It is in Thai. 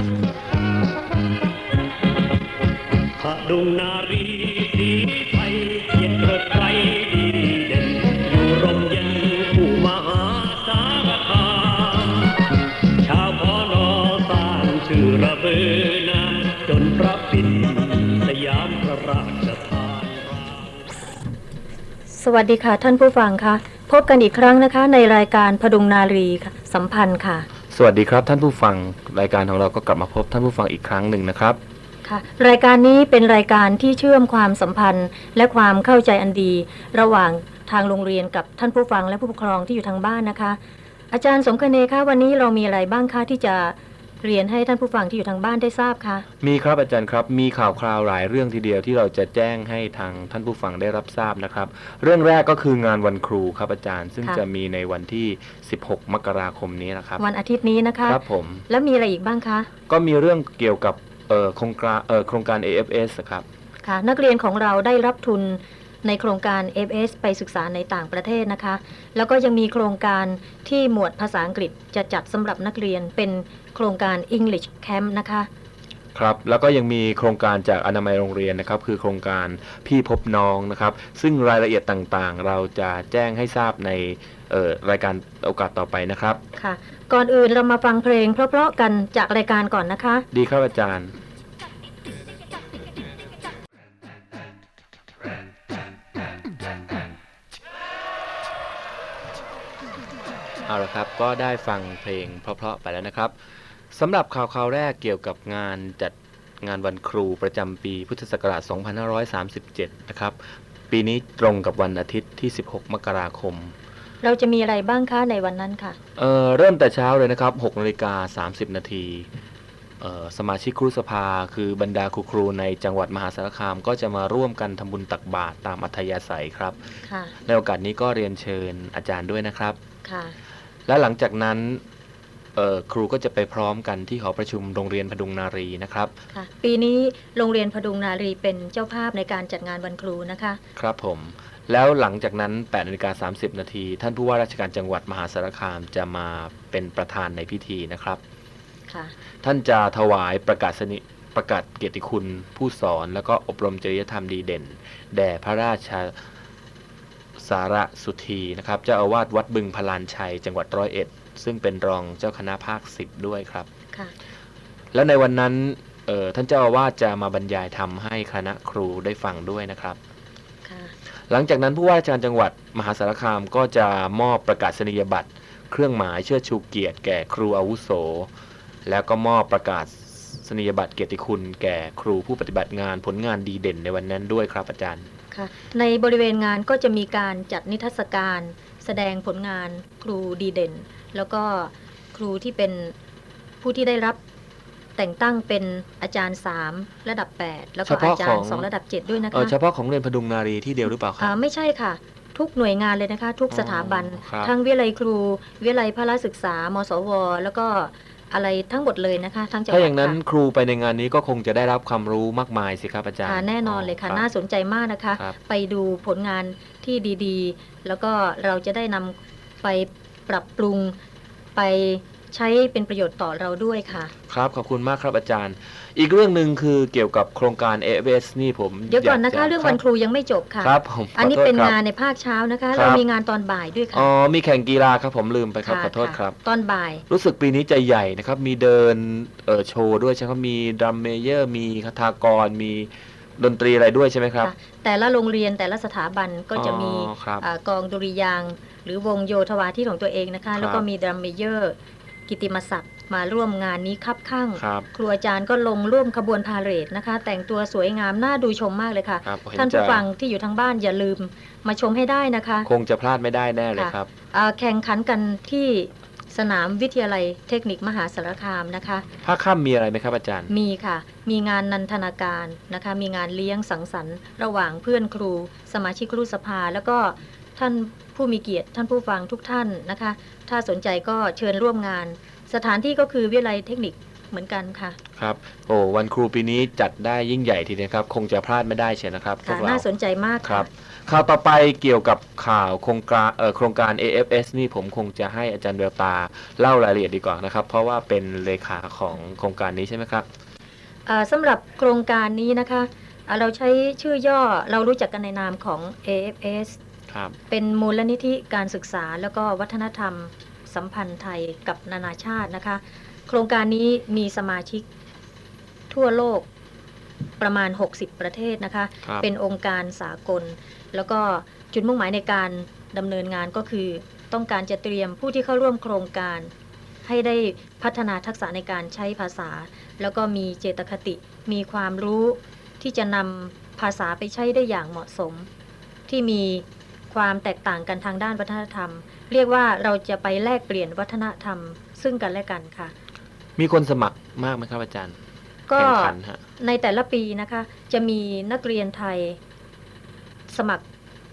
ดุงนารีสีไทยเยรติเกิดใครดีเด่นอยู่ร่มเย็นผู้มหาสารคามชาวพอนอสร้างชื่อระเบือนามจนพระปิ่นสยามพระราชทานสวัสดีค่ะท่านผู้ฟังคะพบกันอีกครั้งนะคะ ในรายการพดุงนารีค่ะสัมพันธ์ค่ะ สวัสดีครับท่านผู้ฟังรายการของเราก็กลับมาพบท่านผู้ฟังอีกครั้งหนึ่งนะครับ ค่ะรายการนี้เป็นรายการที่เชื่อมความสัมพันธ์ และความเข้าใจอันดี ระหว่างทางโรงเรียนกับท่านผู้ฟังและผู้ปกครองที่อยู่ทางบ้านนะคะ อาจารย์สมคเนคะวันนี้เรามีอะไรบ้างคะที่จะเรียนให้ท่านผู้ฟังที่อยู่ทางบ้านได้ทราบคะมีครับอาจารย์ครับมีข่าวคราวหลายเรื่องทีเดียวที่เราจะแจ้งให้ทางท่านผู้ฟังได้รับทราบนะครับ เรื่องแรกก็คืองานวันครูครับอาจารย์ ซึ่งจะมีในวันที่ 16 มกราคมนี้นะครับ วันอาทิตย์นี้นะคะครับผมแล้วมีอะไรอีกบ้างคะ ก็มีเรื่องเกี่ยวกับ เอ่อโครงการเอ่อโครงการ AFS ครับ ค่ะนักเรียนของเราได้รับทุนในโครงการ FS ไปศึกษาในต่างประเทศนะคะ แล้วก็ยังมีโครงการที่หมวดภาษาอังกฤษจะจัดสำหรับนักเรียนเป็นโครงการ English Camp นะคะ ครับแล้วก็ยังมีโครงการจากอนามัยโรงเรียนนะครับ คือโครงการพี่พบน้องนะครับ ซึ่งรายละเอียดต่างๆ เราจะแจ้งให้ทราบในเอ่อรายการโอกาสต่อไปนะครับ ค่ะ ก่อนอื่นเรามาฟังเพลงเพราะๆกันจากรายการก่อนนะคะ ดีครับอาจารย์ เอาละครับ ก็ได้ฟังเพลงเพราะๆไปแล้วนะครับ สำหรับข่าวคราวแรกเกี่ยวกับงานจัดงานวันครูประจำปีพุทธศักราช 2537 นะครับ ปีนี้ตรงกับวันอาทิตย์ที่ 16 มกราคม เราจะมีอะไรบ้างคะในวันนั้นค่ะ เอ่อเริ่มแต่เช้าเลยนะครับ6นาฬิกา30 นาทีเอ่อสมาชิกครูสภา คือบรรดาครูครูในจังหวัดมหาสารคามก็จะมาร่วมกันทำบุญตักบาตรตามอัธยาศัยครับ ค่ะ ในโอกาสนี้ก็เรียนเชิญอาจารย์ด้วยนะครับ ค่ะ และหลังจากนั้น เอ่อครูก็จะไปพร้อมกันที่หอประชุมโรงเรียนพดุงนารีนะครับ ค่ะปีนี้โรงเรียนพดุงนารีเป็นเจ้าภาพในการจัดงานวันครูนะคะ ครับผม แล้วหลังจากนั้น8นาฬิกา30 นาที ท่านผู้ว่าราชการจังหวัดมหาสารคามจะมาเป็นประธานในพิธีนะครับ ค่ะ ท่านจะถวายประกาศนิประกาศเกียรติคุณผู้สอน แล้วก็อบรมจริยธรรมดีเด่น แด่พระราชาสารสุธีนะครับเจ้าอาวาสวัดบึงพลานชัย จังหวัดร้อยเอ็ด ซึ่งเป็นรองเจ้าคณะภาคสิบด้วยครับ ค่ะ แล้วในวันนั้นเอ่อท่านเจ้าอาวาสจะมาบรรยายทำให้คณะครูได้ฟังด้วยนะครับ ค่ะ หลังจากนั้นผู้ว่าราชการจังหวัดมหาสารคามก็จะมอบประกาศนียบัตร เครื่องหมายเชิดชูเกียรติแก่ครูอาวุโส แล้วก็มอบประกาศนียบัตรเกียรติคุณแก่ครูผู้ปฏิบัติงานผลงานดีเด่นในวันนั้นด้วยครับอาจารย์ ค่ะ ในบริเวณงานก็จะมีการจัดนิทรรศการ แสดงผลงานครูดีเด่น แล้วก็ครูที่เป็นผู้ที่ได้รับแต่งตั้งเป็นอาจารย์ 3 ระดับ 8 แล้วก็เฉอาพาะจารขย์อง 2 ระดับ 7 ด้วยนะเออคะเฉพาะของเรียนพดุงนารีที่เดียวหรือเปล่าครัอ่าบ ไม่ใช่ค่ะ ทุกหน่วยงานเลยนะคะ ทุกสถาบัน อ๋อครับ ทั้งวิทยาลัยครู วิทยาลัยพระศึกษา มสว แล้วก็อะไรทั้งหมดเลยนะคะ ทั้งจังหวัถ้าดอย่างนั้นค่ะครูไปในงานนี้ก็คงจะได้รับความรู้มากมายสิครับอาจารย์ค่ะแน่นอนเลยค่ะรับน่าสนใจมากนะคะ ครับ ไปดูผลงานที่ดีๆ แล้วก็เราจะได้นำไป ปรับปรุงไปใช้เป็นประโยชน์ต่อเราด้วยค่ะ ครับ ขอบคุณมากครับอาจารย์ อีกเรื่องหนึ่งคือเกี่ยวกับโครงการ a อ s นี่ผมเดี๋ยวก่อนนะคะาจเรื่องวันครูยังไม่จบค่ะ ครับผมอันนี้ขโทษเป็นครับ งานในภาคเช้านะคะ ครับ เรามีงานตอนบ่ายด้วยค่ะอ๋อมีแข่งกีฬาครับผมลืมไปครับะขอโทษครับ ตอนบ่าย รู้สึกปีนี้จะใหญ่นะครับ มีเดินเอ่อโชว์ด้วยใช่ไหมครับมีดรัมเมเยอร์ มีคาถากร มีดนตรีอะไรด้วยใช่ไหมครับ ค่ะแต่ละโรงเรียนแต่ละสถาบันก็จะมีอ๋อครับอ่ากองดุริยางค์ หรือวงโยธวาทิตของตัวเองนะคะ แล้วก็มีดรัมเมเยอร์กิตติมศักดิ์มาร่วมงานนี้คับข้างครับครูอาจารย์ก็ลงร่วมขบวนพาเหรดนะคะ แต่งตัวสวยงามน่าดูชมมากเลยค่ะครับเห็นท่านผู้จะฟังที่อยู่ทางบ้านอย่าลืมมาชมให้ได้นะคะ คงจะพลาดไม่ได้แน่เลยครับอ่าแข่งขันกันที่สนามวิทยาลัยเทคนิคมหาสารคามนะคะภาคค่ำมีอะไรไหมครับอาจารย์ มีค่ะ มีงานนันทนาการนะคะ มีงานเลี้ยงสังสรรค์ ระหว่างเพื่อนครู สมาชิกครูสภา แล้วก็ ท่านผู้มีเกียรติ ท่านผู้ฟังทุกท่านนะคะ ถ้าสนใจก็เชิญร่วมงาน สถานที่ก็คือวิทยาลัยเทคนิคเหมือนกันค่ะ ครับโอ้วันครูปีนี้จัดได้ยิ่งใหญ่ทีเดียวครับ คงจะพลาดไม่ได้เชียวนะครับพวค่ะกเราน่าสนใจมากครัค่ะบข่าวต่อไปเกี่ยวกับข่าวโครงการเอ่อโครงการ AFS นี่ผมคงจะให้อาจารย์เวลตาเล่ารายละเอียดดีกว่านะครับ เพราะว่าเป็นเลขาของโครงการนี้ใช่ไหมครับอ่าสำหรับโครงการนี้นะคะอ่าเราใช้ชื่อย่อเรารู้จักกันในนามของ AFS ครับ เป็นมูลนิธิการศึกษาแล้วก็วัฒนธรรมสัมพันธ์ไทยกับนานาชาตินะคะ โครงการนี้มีสมาชิกทั่วโลกประมาณ 60 ประเทศนะคะ ครับ เป็นองค์การสากล แล้วก็จุดมุ่งหมายในการดำเนินงานก็คือ ต้องการจะเตรียมผู้ที่เข้าร่วมโครงการ ให้ได้พัฒนาทักษะในการใช้ภาษา แล้วก็มีเจตคติ มีความรู้ที่จะนำภาษาไปใช้ได้อย่างเหมาะสม ที่มี ความแตกต่างกันทางด้านวัฒนธรรม เรียกว่าเราจะไปแลกเปลี่ยนวัฒนธรรม ซึ่งกันและกันค่ะ มีคนสมัครมากไหมครับอาจารย์ก็แข่งขันฮะในแต่ละปีนะคะ จะมีนักเรียนไทยสมัคร